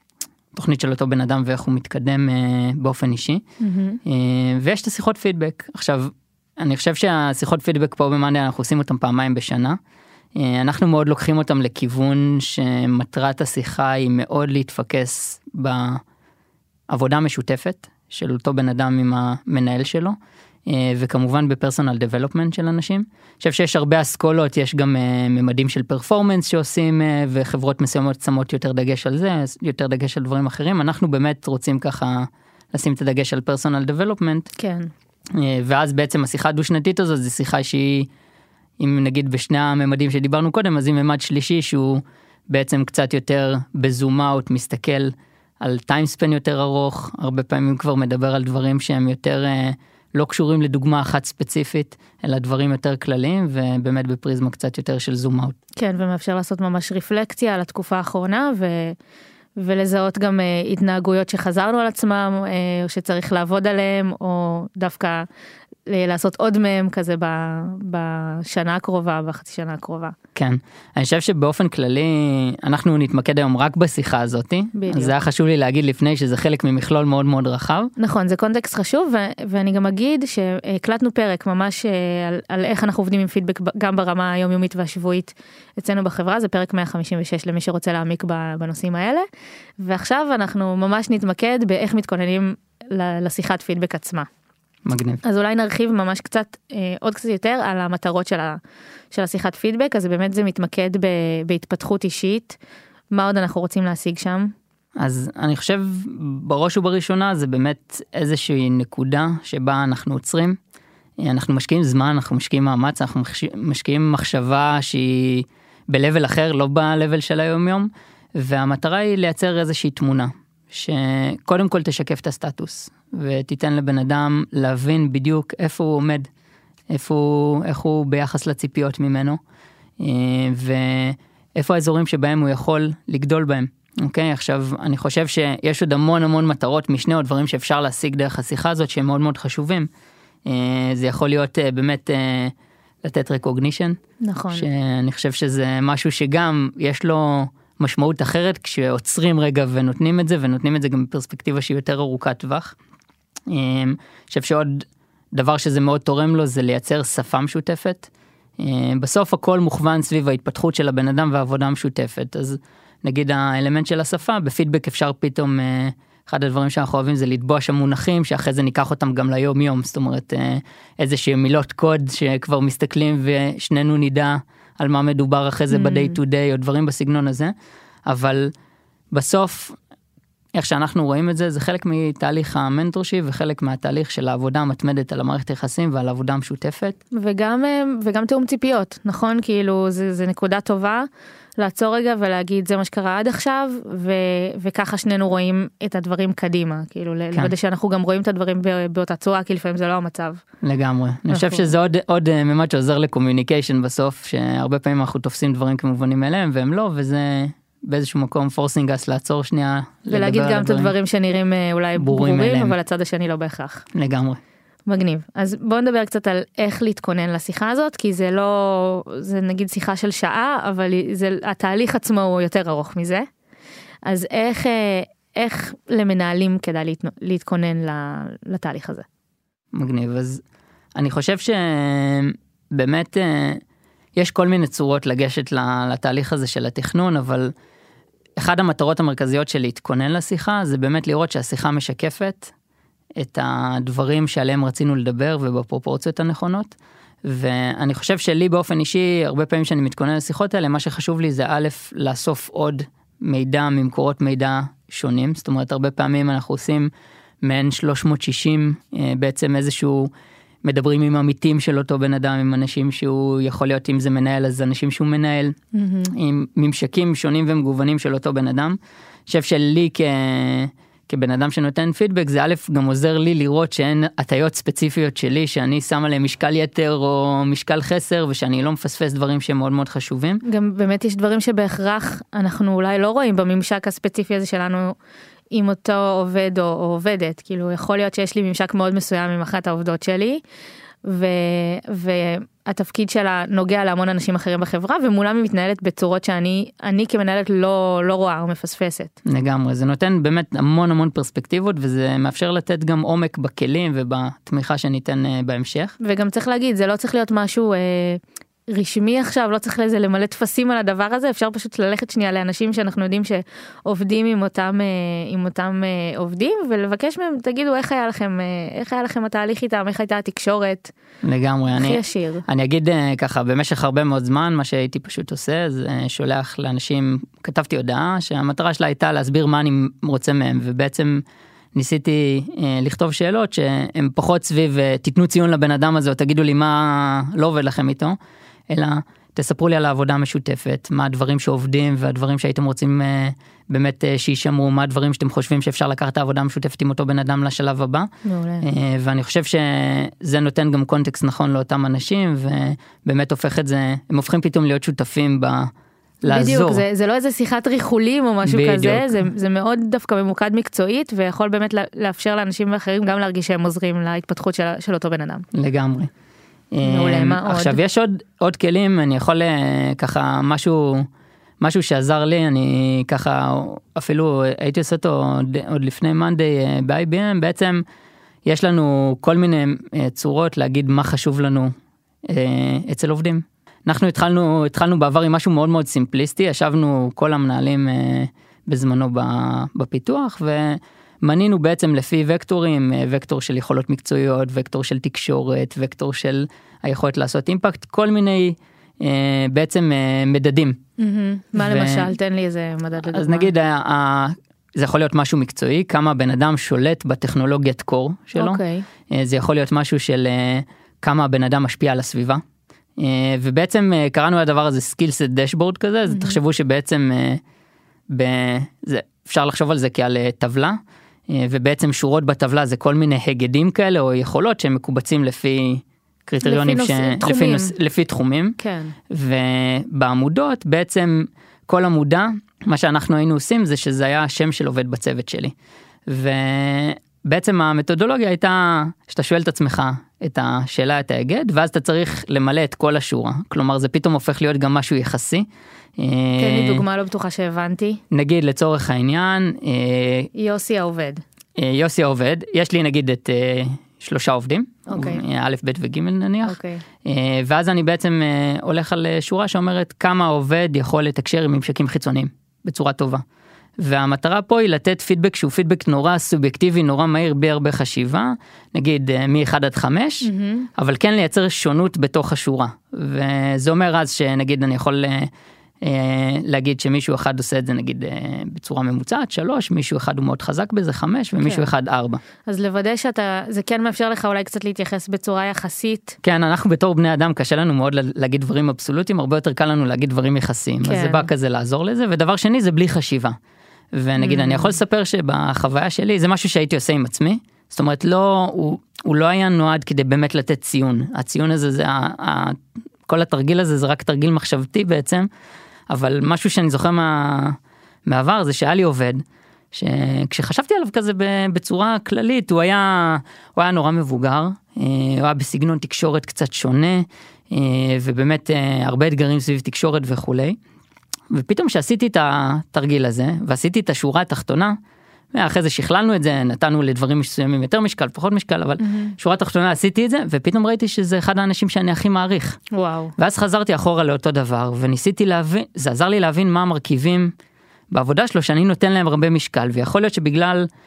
התוכנית של אותו בן אדם ואיך הוא מתקדם אה, באופן אישי mm-hmm. אה, ויש את השיחות פידבק עכשיו אני חושב שהשיחות פידבק פה במאניה אנחנו עושים אותם פעמיים בשנה. אנחנו מאוד לוקחים אותם לכיוון שמטרת השיחה היא מאוד להתפקס בעבודה משותפת של אותו בן אדם עם המנהל שלו. אה, וכמובן בפרסונל דבלופמנט של אנשים. אני חושב שיש הרבה אסכולות, יש גם אה, ממדים של פרפורמנס שעושים אה, וחברות מסוימות שמות יותר דגש על זה, יותר דגש על דברים אחרים. אנחנו באמת רוצים ככה לשים את הדגש על פרסונל דבלופמנט. כן. ואז בעצם השיחה הדו שנתית הזאת זה שיחה שהיא, אם נגיד בשני הממדים שדיברנו קודם, אז היא ממד שלישי שהוא בעצם קצת יותר בזום אאוט מסתכל על טיימספן יותר ארוך, הרבה פעמים כבר מדבר על דברים שהם יותר... לא קשורים לדוגמה אחת ספציפית, אלא דברים יותר כלליים ובאמת בפריזמה קצת יותר של זום אאוט. כן, ומאפשר לעשות ממש רפלקציה על התקופה האחרונה ו... ולזהות גם uh, התנהגויות שחזרנו על עצמם, uh, או שצריך לעבוד עליהם, או דווקא לעשות עוד מהם כזה בשנה הקרובה, בחצי שנה הקרובה. כן, אני חושב שבאופן כללי אנחנו נתמקד היום רק בשיחה הזאתי. בדיוק. זה היה חשוב לי להגיד לפני שזה חלק ממכלול מאוד מאוד רחב. נכון, זה קונטקסט חשוב ו- ואני גם אגיד שהקלטנו פרק ממש אה, על, על איך אנחנו עובדים עם פידבק גם ברמה היומיומית והשבועית אצלנו בחברה, זה פרק 156 למי שרוצה להעמיק בנושאים האלה. ועכשיו אנחנו ממש נתמקד באיך מתכוננים לשיחת פידבק עצמה. מגניב. אז אולי נרחיב ממש קצת אה, עוד קצת יותר על המטרות של, ה, של השיחת פידבק אז באמת זה מתמקד ב, בהתפתחות אישית מה עוד אנחנו רוצים להשיג שם. אז אני חושב בראש ובראשונה זה באמת איזושהי נקודה שבה אנחנו עוצרים. אנחנו משקיעים זמן אנחנו משקיעים מאמץ אנחנו משקיעים מחשבה שהיא ב-level אחר לא ב-level של היום יום והמטרה היא לייצר איזושהי תמונה שקודם כל תשקף את הסטטוס ותיתן לבן אדם להבין בדיוק איפה הוא עומד, איפה הוא, איך הוא ביחס לציפיות ממנו, אה, ואיפה האזורים שבהם הוא יכול לגדול בהם. אוקיי, עכשיו אני חושב שיש עוד המון המון מטרות משנה או דברים שאפשר להשיג דרך השיחה הזאת שהם מאוד מאוד חשובים. אה, זה יכול להיות אה, באמת לתת recognition, נכון. שאני חושב שזה משהו שגם יש לו משמעות אחרת כשעוצרים רגע ונותנים את זה ונותנים את זה גם בפרספקטיבה שהיא יותר ארוכת טווח. אמ, אני חושב שעוד דבר שזה מאוד תורם לו זה לייצר שפה משותפת. אמ, בסוף הכל מוכוון סביב ההתפתחות של הבן אדם והעבודה המשותפת אז נגיד האלמנט של השפה בפידבק אפשר פתאום אה, אחד הדברים שאנחנו אוהבים זה לתבוע שם מונחים שאחרי זה ניקח אותם גם ליום יום זאת אומרת אה, איזה שהם מילות קוד שכבר מסתכלים ושנינו נדע על מה מדובר אחרי זה Mm. ב-day to day או דברים בסגנון הזה אבל בסוף איך שאנחנו רואים את זה זה חלק מתהליך המנטורשיפ וחלק מהתהליך של העבודה המתמדת על המערכת היחסים ועל העבודה המשותפת. וגם אה, וגם תיאום ציפיות נכון כאילו זה, זה נקודה טובה לעצור רגע ולהגיד זה מה שקרה עד עכשיו ו, וככה שנינו רואים את הדברים קדימה כאילו כן. לוודא שאנחנו גם רואים את הדברים באותה צורה כי לפעמים זה לא המצב. לגמרי. אני חושב נכון. שזה עוד עוד אה, ממד שעוזר לקומיוניקיישן בסוף שהרבה פעמים אנחנו תופסים דברים כמובנים מאליהם והם לא וזה באיזשהו מקום פורסינג אס לעצור שנייה. ולהגיד גם את הדברים שנראים אה, אולי ברורים ברורים. אבל הצד השני לא בהכרח. לגמרי. מגניב אז בוא נדבר קצת על איך להתכונן לשיחה הזאת כי זה לא זה נגיד שיחה של שעה אבל זה התהליך עצמו הוא יותר ארוך מזה. אז איך אה, איך למנהלים כדאי להת, להתכונן לתהליך הזה. מגניב אז אני חושב שבאמת אה, יש כל מיני צורות לגשת לתהליך הזה של התכנון אבל אחד המטרות המרכזיות של להתכונן לשיחה זה באמת לראות שהשיחה משקפת את הדברים שעליהם רצינו לדבר ובפרופורציות הנכונות. ואני חושב שלי באופן אישי הרבה פעמים שאני מתכונן לשיחות האלה מה שחשוב לי זה א' לאסוף עוד מידע ממקורות מידע שונים זאת אומרת הרבה פעמים אנחנו עושים מעין 360 אה, בעצם איזשהו מדברים עם עמיתים של אותו בן אדם עם אנשים שהוא יכול להיות אם זה מנהל אז אנשים שהוא מנהל עם ממשקים שונים ומגוונים של אותו בן אדם. אני חושב שלי כ... כבן אדם שנותן פידבק זה א' גם עוזר לי לראות שאין הטיות ספציפיות שלי שאני שם עליהם משקל יתר או משקל חסר ושאני לא מפספס דברים שהם מאוד מאוד חשובים. גם באמת יש דברים שבהכרח אנחנו אולי לא רואים בממשק הספציפי הזה שלנו עם אותו עובד או, או עובדת כאילו יכול להיות שיש לי ממשק מאוד מסוים עם אחת העובדות שלי. ו, והתפקיד שלה נוגע להמון אנשים אחרים בחברה ומולם היא מתנהלת בצורות שאני אני כמנהלת לא לא רואה או מפספסת. לגמרי זה נותן באמת המון המון פרספקטיבות וזה מאפשר לתת גם עומק בכלים ובתמיכה שניתן אה, בהמשך. וגם צריך להגיד זה לא צריך להיות משהו אה, רשמי עכשיו לא צריך לזה למלא טפסים על הדבר הזה אפשר פשוט ללכת שנייה לאנשים שאנחנו יודעים שעובדים עם אותם אה, עם אותם אה, עובדים ולבקש מהם תגידו איך היה לכם אה, איך היה לכם התהליך איתם? איך הייתה התקשורת? לגמרי הכי אני ישיר. אני אגיד ככה במשך הרבה מאוד זמן מה שהייתי פשוט עושה זה שולח לאנשים כתבתי הודעה שהמטרה שלה הייתה להסביר מה אני רוצה מהם ובעצם ניסיתי אה, לכתוב שאלות שהן פחות סביב אה, תיתנו ציון לבן אדם הזה או תגידו לי מה לא עובד לכם איתו אלא תספרו לי על העבודה המשותפת מה הדברים שעובדים והדברים שהייתם רוצים אה, באמת אה, שיישמרו מה הדברים שאתם חושבים שאפשר לקחת את העבודה המשותפת עם אותו בן אדם לשלב הבא. מעולה. אה, ואני חושב שזה נותן גם קונטקסט נכון לאותם אנשים ובאמת הופך את זה הם הופכים פתאום להיות שותפים ב... לעזור. בדיוק זה, זה לא איזה שיחת ריחולים או משהו בדיוק. כזה זה, זה מאוד דווקא ממוקד מקצועית ויכול באמת לאפשר לאנשים אחרים גם להרגיש שהם עוזרים להתפתחות של, של אותו בן אדם. לגמרי. מעולה, אה, מה עוד? עכשיו יש עוד עוד כלים אני יכול אה, ככה משהו משהו שעזר לי אני ככה אפילו הייתי עושה אותו עוד, עוד לפני מאנדיי ב-IBM בעצם יש לנו כל מיני אה, צורות להגיד מה חשוב לנו אה, אצל עובדים. אנחנו התחלנו התחלנו בעבר עם משהו מאוד מאוד סימפליסטי ישבנו כל המנהלים אה, בזמנו בפיתוח ומנינו בעצם לפי וקטורים אה, וקטור של יכולות מקצועיות וקטור של תקשורת וקטור של היכולת לעשות אימפקט כל מיני אה, בעצם אה, מדדים מה למשל תן לי איזה מדד לדוגמה. אז נגיד זה יכול להיות משהו מקצועי כמה בן אדם שולט בטכנולוגיית קור שלו אוקיי. אה, זה יכול להיות משהו של כמה הבן אדם משפיע על הסביבה. ובעצם קראנו לדבר הזה סקילסט דשבורד כזה אז תחשבו שבעצם אה, ב- זה, אפשר לחשוב על זה כעל אה, טבלה אה, ובעצם שורות בטבלה זה כל מיני היגדים כאלה או יכולות שהם מקובצים לפי קריטריונים לפי ש... תחומים. לפי, נוס... לפי תחומים כן. ובעמודות בעצם כל עמודה מה שאנחנו היינו עושים זה שזה היה השם של עובד בצוות שלי. ובעצם המתודולוגיה הייתה שאתה שואל את עצמך את השאלה, את ההיגד, ואז אתה צריך למלא את כל השורה. כלומר, זה פתאום הופך להיות גם משהו יחסי. תן לי דוגמה לא בטוחה שהבנתי. נגיד לצורך העניין, יוסי העובד. יוסי העובד, יש לי נגיד את שלושה עובדים, אוקיי. א', ב' וג' נניח, אוקיי. ואז אני בעצם הולך על שורה שאומרת כמה העובד יכול לתקשר עם ממשקים חיצוניים בצורה טובה. והמטרה פה היא לתת פידבק שהוא פידבק נורא סובייקטיבי נורא מהיר בלי הרבה חשיבה נגיד מ-1 עד 5 mm-hmm. אבל כן לייצר שונות בתוך השורה וזה אומר אז שנגיד אני יכול אה, להגיד שמישהו אחד עושה את זה נגיד אה, בצורה ממוצעת 3 מישהו אחד הוא מאוד חזק בזה 5 ומישהו כן. אחד 4. אז לוודא שאתה זה כן מאפשר לך אולי קצת להתייחס בצורה יחסית. כן אנחנו בתור בני אדם קשה לנו מאוד להגיד דברים אבסולוטיים הרבה יותר קל לנו להגיד דברים יחסיים כן. אז זה בא כזה לעזור לזה ודבר שני זה בלי חשיבה. ונגיד mm. אני יכול לספר שבחוויה שלי זה משהו שהייתי עושה עם עצמי. זאת אומרת לא הוא, הוא לא היה נועד כדי באמת לתת ציון הציון הזה זה ה, ה, כל התרגיל הזה זה רק תרגיל מחשבתי בעצם אבל משהו שאני זוכר מה, מהעבר זה שהיה לי עובד שכשחשבתי עליו כזה בצורה כללית הוא היה הוא היה נורא מבוגר אה, הוא היה בסגנון תקשורת קצת שונה אה, ובאמת אה, הרבה אתגרים סביב תקשורת וכולי. ופתאום שעשיתי את התרגיל הזה ועשיתי את השורה התחתונה. אחרי זה שכללנו את זה נתנו לדברים מסוימים יותר משקל פחות משקל אבל mm-hmm. שורה תחתונה עשיתי את זה ופתאום ראיתי שזה אחד האנשים שאני הכי מעריך. וואו. ואז חזרתי אחורה לאותו דבר וניסיתי להבין זה עזר לי להבין מה המרכיבים בעבודה שלו שאני נותן להם הרבה משקל ויכול להיות שבגלל